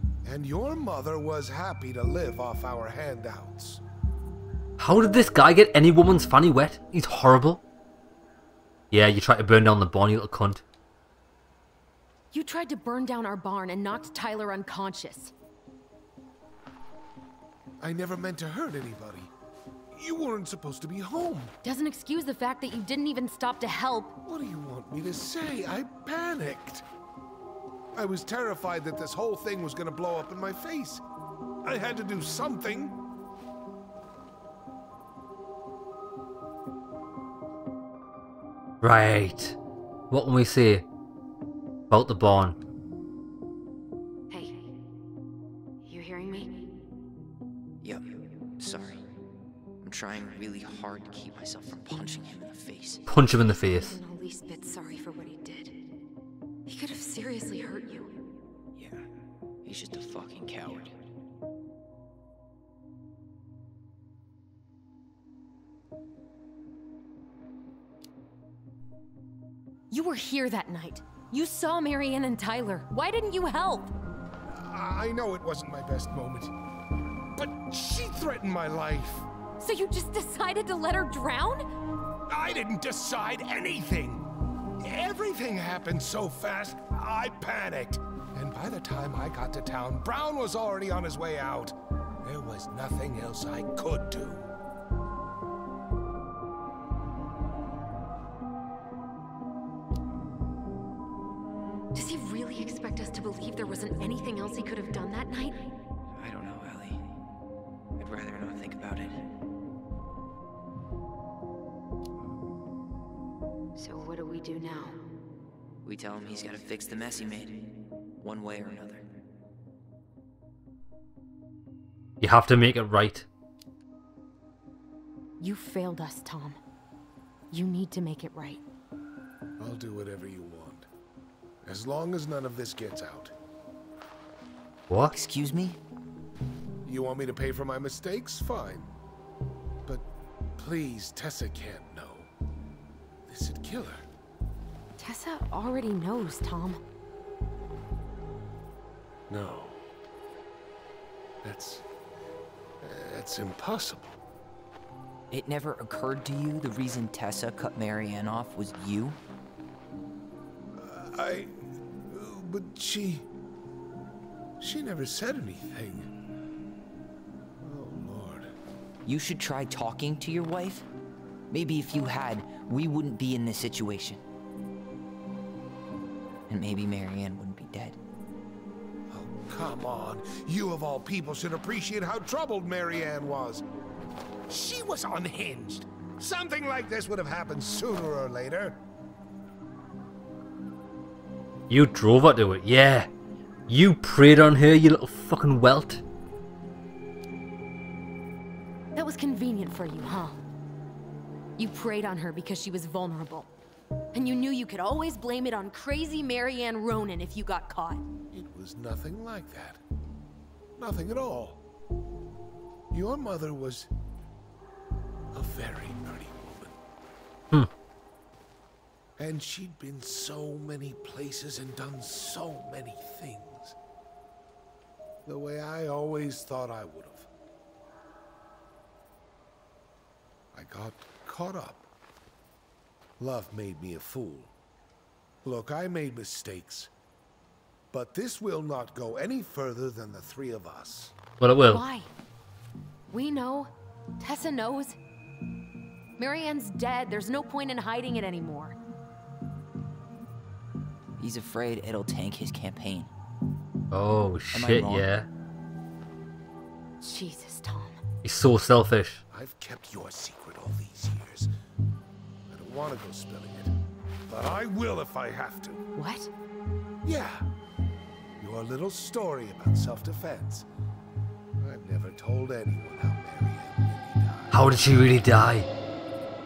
And your mother was happy to live off our handouts. How did this guy get any woman's fanny wet? He's horrible. Yeah, you tried to burn down the barn, you little cunt. You tried to burn down our barn and knocked Tyler unconscious. I never meant to hurt anybody. You weren't supposed to be home. Doesn't excuse the fact that you didn't even stop to help. What do you want me to say? I panicked. I was terrified that this whole thing was gonna blow up in my face. I had to do something. Right. What can we say about the barn? Hey, you hearing me? Yep. Sorry. I'm trying really hard to keep myself from punching him in the face. Punch him in the face. I'm the least bit sorry for what he did. He could have seriously hurt you. Yeah. He's just a fucking coward. You were here that night. You saw Mary-Ann and Tyler. Why didn't you help? I know it wasn't my best moment, but she threatened my life. So you just decided to let her drown? I didn't decide anything. Everything happened so fast, I panicked. And by the time I got to town, Brown was already on his way out. There was nothing else I could do. Expect us to believe there wasn't anything else he could have done that night? I don't know, Ellie. I'd rather not think about it. So what do we do now? We tell him he's gotta fix the mess he made, one way or another. You have to make it right. You failed us, Tom. You need to make it right. I'll do whatever you want. As long as none of this gets out. What? Excuse me? You want me to pay for my mistakes? Fine. But please, Tessa can't know. This'd kill her. Tessa already knows, Tom. No. That's... That's impossible. It never occurred to you the reason Tessa cut Mary-Ann off was you? I... But she... She never said anything. Oh, Lord. You should try talking to your wife. Maybe if you had, we wouldn't be in this situation. And maybe Mary-Ann wouldn't be dead. Oh, come on. You of all people should appreciate how troubled Mary-Ann was. She was unhinged. Something like this would have happened sooner or later. You drove her to it, yeah. You preyed on her, you little fucking welt. That was convenient for you, huh? You preyed on her because she was vulnerable. And you knew you could always blame it on crazy Mary-Ann Ronan if you got caught. It was nothing like that. Nothing at all. Your mother was a very pretty woman. Hmm. And she'd been so many places and done so many things. The way I always thought I would have. I got caught up. Love made me a fool. Look, I made mistakes. But this will not go any further than the three of us. Well, it will. Why? We know. Tessa knows. Mary-Ann's dead. There's no point in hiding it anymore. He's afraid it'll tank his campaign. Oh, shit, yeah. Jesus, Tom. He's so selfish. I've kept your secret all these years. I don't want to go spilling it. But I will if I have to. What? Yeah. Your little story about self-defense. I've never told anyone how Marianne really died. How did she really die?